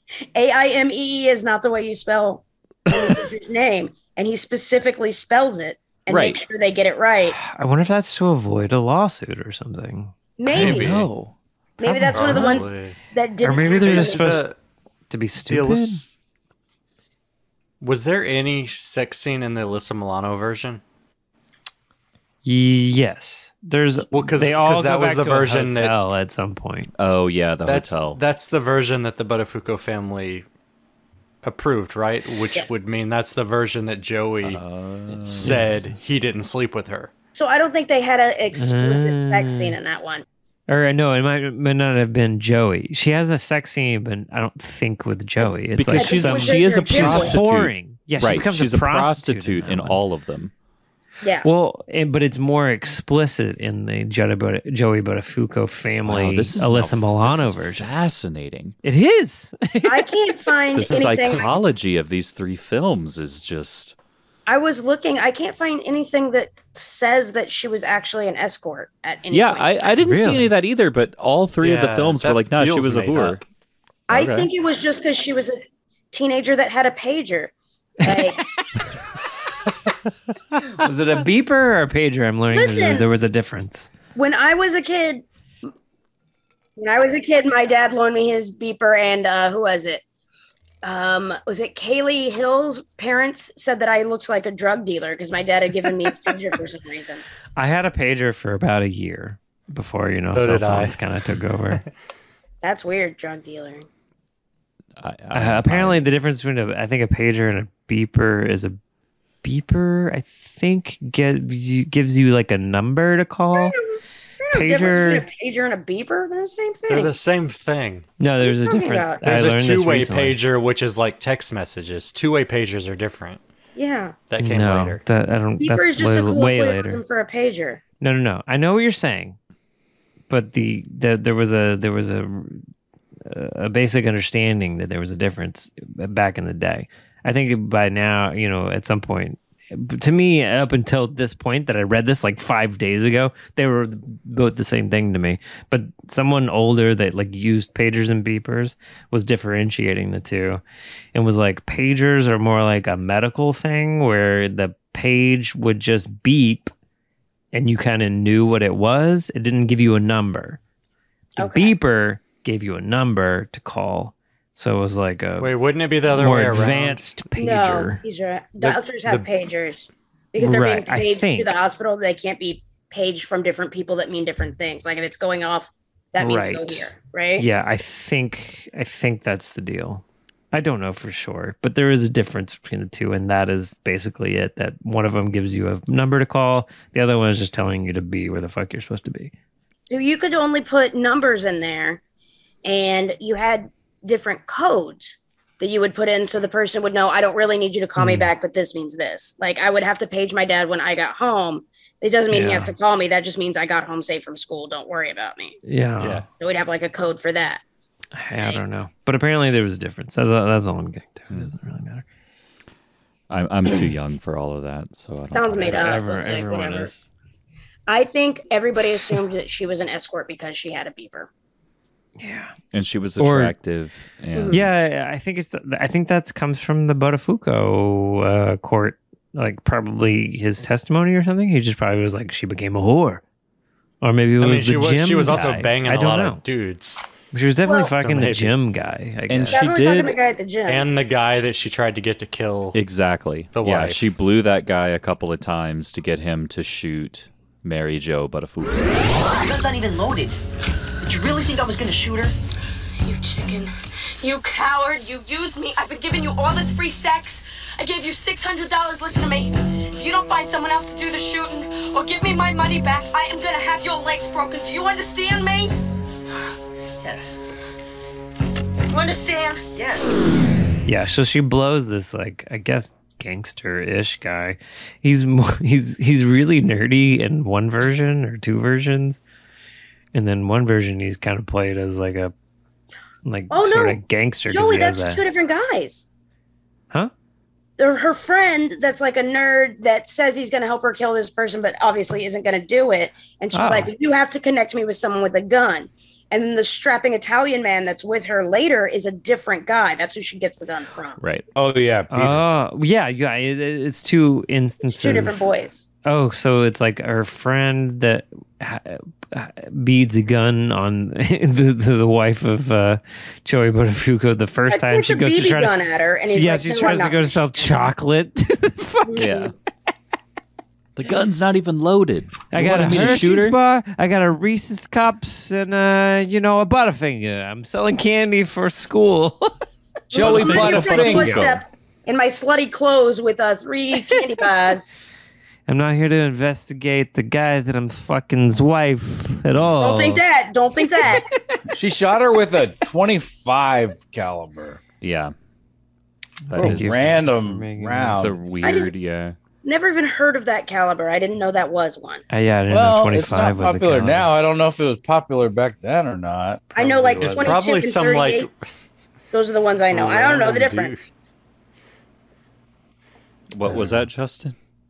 A I M E E is not the way you spell his name. And he specifically spells it and Right. makes sure they get it right. I wonder if that's to avoid a lawsuit or something. Maybe. Maybe. Maybe, No. that's one of the ones Probably. that didn't. Or maybe they're happen. just supposed The- to be the stupid. Alyssa, was there any sex scene in the Alyssa Milano version? yes. There's Well, 'cause- they all 'cause that go was back the to version a that- hotel at some point. Oh yeah, the That's hotel. that's the version that the Buttafuoco family approved, right? Which Yes. would mean that's the version that Joey Uh, Oh. said he didn't sleep with her. So I don't think they had an explicit sex Ah. scene in that one. Or uh, no, it might, might not have been Joey. She has a sex scene, but I don't think with Joey. It's because like I think she's some was she is a She's a prostitute. whoring. Yeah, she right. becomes she's a prostitute, in, that one. all of them. Yeah. Well, and, but it's more explicit in the Jota Bota, Joey Buttafuoco family Wow, this is Alyssa a- Milano this is version. Fascinating. It is. I can't find The anything. psychology of these three films is just I was looking. I can't find anything that says that she was actually an escort at any yeah. point. I, I didn't see Really? any of that either. But all three of the Yeah, films were that like, no, she feels was a made whore. up. I Okay. think it was just because she was a teenager that had a pager. Like, was it a beeper or a pager? I'm learning that Listen. there was a difference. when I was a kid, when I was a kid, my dad loaned me his beeper, and uh, who was it? Um, was it Kaylee Hill's parents said that I looked like a drug dealer because my dad had given me a pager for some reason. I had a pager for about a year before you know So cell did I. phones kind of took over. That's weird, drug dealer. I, I, uh, apparently, the difference between a, I think a pager and a beeper is a beeper. I think get, you, gives you like a number to call. There's no Pager- difference between a pager and a beeper. They're the same They're thing. the same thing. No, there's a talking difference. about? I There's a learned this two-way recently. pager, which is like text messages. Two-way pagers are different. yeah. That came no, later. That, I don't. Beeper that's is just way, a way colloquialism later. for a pager. No, no, no. I know what you're saying, but the, the there was a there was a a basic understanding that there was a difference back in the day. I think by now, you know, at some point, to me, up until this point that I read this like five days ago, they were both the same thing to me. But someone older that like used pagers and beepers was differentiating the two and was like, pagers are more like a medical thing where the page would just beep and you kind of knew what it was. It didn't give you a number. The Okay. beeper gave you a number to call. So it was like a Wait, wouldn't it be the other more way around? advanced No, pager. these are The- doctors have the- pagers because they're Right, I being paged think. to the hospital. They can't be paged from different people that mean different things. Like if it's going off, that means go Right. here, right? Yeah, I think I think that's the deal. I don't know for sure, but there is a difference between the two, and that is basically it. That one of them gives you a number to call, the other one is just telling you to be where the fuck you're supposed to be. So you could only put numbers in there, and you had different codes that you would put in, so the person would know. I don't really need you to call me Hmm. back, but this means this. Like I would have to page my dad when I got home. It doesn't mean he has Yeah. to call me. That just means I got home safe from school. Don't worry about me. Yeah, Yeah. So we'd have like a code for that. I, I don't know, but apparently there was a difference. That's, all- that's all I'm getting to. It doesn't really matter. I'm, I'm too young for all of that. So I don't Sounds made up. Ever- but, like, everyone whatever. is. I think everybody assumed that she was an escort because she had a beeper. Yeah. And she was Or- attractive. and Yeah, I think it's. I think that comes from the Buttafuoco uh, court, like probably his testimony or something. He just probably was like, she became a whore, or maybe it I was mean, she the was, gym. she was also guy. banging I a don't lot know. of dudes. She was definitely Well- fucking the maybe. gym guy. I And guess. she Definitely fucking did- the guy at the gym. And the guy that she tried to get to kill. Exactly. The yeah, wife. she blew that guy a couple of times to get him to shoot Mary Joe Buttafuoco. That's not even loaded. Did you really think I was gonna shoot her? You chicken. You coward. You used me. I've been giving you all this free sex. I gave you $600. Listen to me. If you don't find someone else to do the shooting or give me my money back, I am going to have your legs broken. Do you understand me? Yeah. You understand? Yes. Yeah, so she blows this like I guess gangster-ish guy. He's more, he's he's really nerdy in one version or two versions, and then one version he's kind of played as like a like Oh, sort no. of gangster. 'cause Joey, he has that's a- two different guys. huh? They're her friend that's like a nerd that says he's going to help her kill this person, but obviously isn't going to do it. And she's Oh. like, You have to connect me with someone with a gun. And then the strapping Italian man that's with her later is a different guy. That's who she gets the gun from. Right. Oh yeah, Peter. Uh, Oh yeah, yeah. It, it- it's two instances. It's two different boys. Oh, so it's like her friend that ha- ha- beads a gun on the, the, the wife of uh, Joey Buttafuoco the first Like, time it's she a goes BB to try to gun at her, and he's yeah, like, she "No, tries I'm to go not to gonna sell chocolate to the fucking. Yeah. the gun's not even loaded. I You got a want me to shoot Hershey's her? bar, I got a Reese's cups, and uh, you know a Butterfinger. I'm selling candy for school. Joey Well, I'm just trying to Buttafuoco. footstep in my slutty clothes with uh, three candy bars. I'm not here to investigate the guy that I'm fucking's wife at all. Don't think that. Don't think that. She shot her with a 25 caliber. Yeah. That Thank is you. Random Megan. It's a round. weird, yeah. Never even heard of that caliber. I didn't know that was one. Uh, yeah, I didn't know well, 25 it's not was a popular count. now. I don't know if it was popular back then or not. I know like Probably 22 was. and 38. Those are the ones I know. I don't know the Random difference. What was that, Justin?